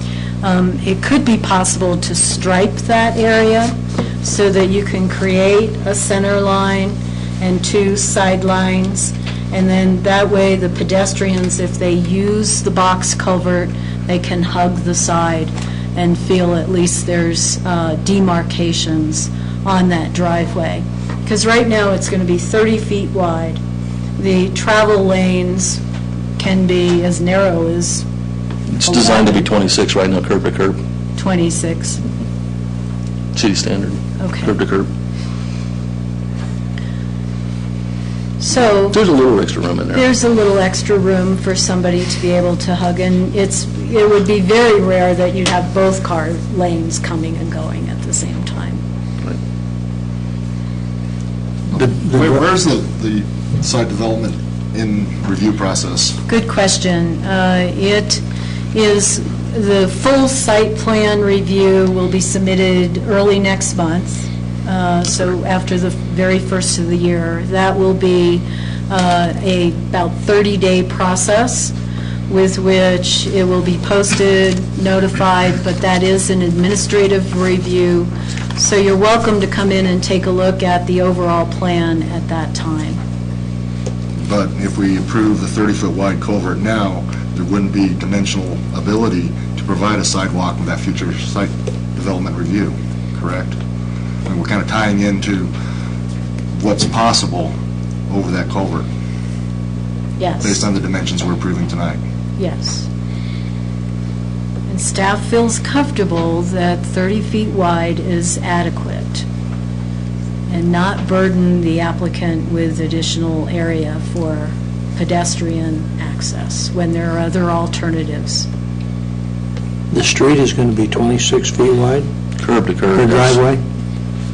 Um, It could be possible to stripe that area so that you can create a center line and two sidelines, and then that way the pedestrians, if they use the box culvert, they can hug the side and feel at least there's uh, demarcations on that driveway. Because right now, it's going to be 30 feet wide. The travel lanes can be as narrow as It's designed to be 26 right now, curb to curb, 26. city standard. Okay. Curb to curb. So There's a little extra room in there. there's a little extra room for somebody to be able to hug, and it's, it would be very rare that you'd have both car lanes coming and going at the same time. Where- Where's the, the site development in review process? Good question. Uh, It is, the full site plan review will be submitted early next month, uh, so after the very first of the year. That will be uh, a about 30-day process with which it will be posted, notified, but that is an administrative review. So you're welcome to come in and take a look at the overall plan at that time. But if we approve the 30-foot wide culvert now, there wouldn't be dimensional ability to provide a sidewalk in that future site development review, correct? And we're kind of tying into what's possible over that culvert, Yes. based on the dimensions we're approving tonight. Yes. And staff feels comfortable that 30 feet wide is adequate and not burden the applicant with additional area for pedestrian access when there are other alternatives. The street is going to be 26 feet wide Curb to curb. per yes. driveway?